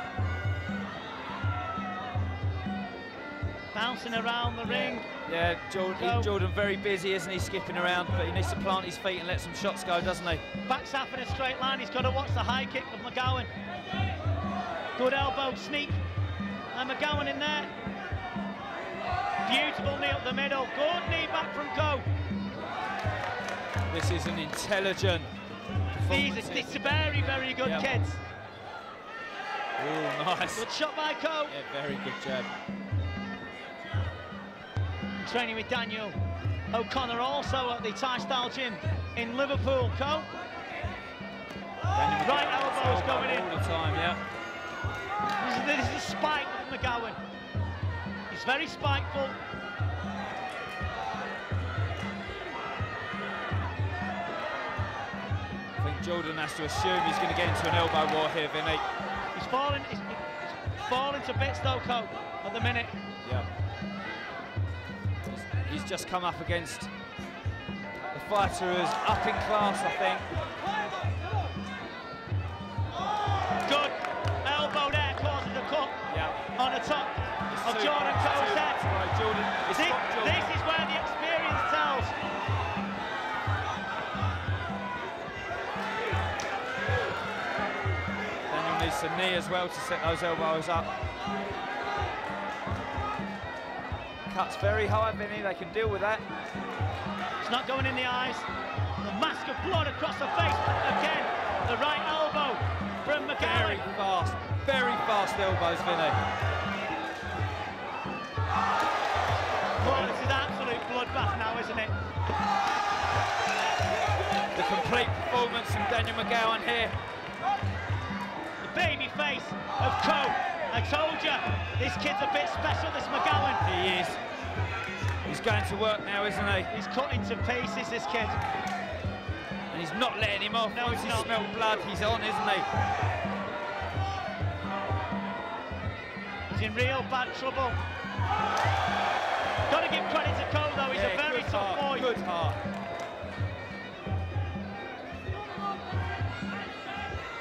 Bouncing around the ring. Yeah, Jordan. Jordan very busy, isn't he, skipping around, but he needs to plant his feet and let some shots go, doesn't he? Backs up in a straight line. He's got to watch the high kick of McGowan. Good elbow sneak. And McGowan in there. Beautiful knee up the middle. Good knee back from Coe. This is an intelligent These are, are very, very good Yeah. kids. Oh, nice. Good shot by Coe. Yeah, very good jab. Training with Daniel O'Connor also at the Thai Style Gym in Liverpool. Coe. Daniel Right elbow is going in. All the time, yeah. This is, this is the spike of McGowan. He's very spiteful. I think Jordan has to assume he's going to get into an elbow war here, Vinny. He's falling, he's, he's falling to bits though, Coe, at the minute. He's just come up against the fighter who's up in class, I think. Good elbow there causes a cut Yeah. on the top It's of Jordan too head. right, Jordan. This, Jordan. this is where the experience tells. Daniel needs a knee as well to set those elbows up. Cuts very high, Vinny. They can deal with that. It's not going in the eyes. The mask of blood across the face. Again, the right elbow from Very fast, very fast elbows, Vinny. Well, this is absolute bloodbath now, isn't it? The complete performance from Daniel McGowan here. The baby face of Coe. I told you, this kid's a bit special, this McGowan. He is. He's going to work now, isn't he? He's cut into pieces, this kid. And he's not letting him off. No, Once he's he not. smelled blood, he's on, isn't he? He's in real bad trouble. Got to give credit to Coe, though. He's Yeah, a very tough heart, boy. Good heart.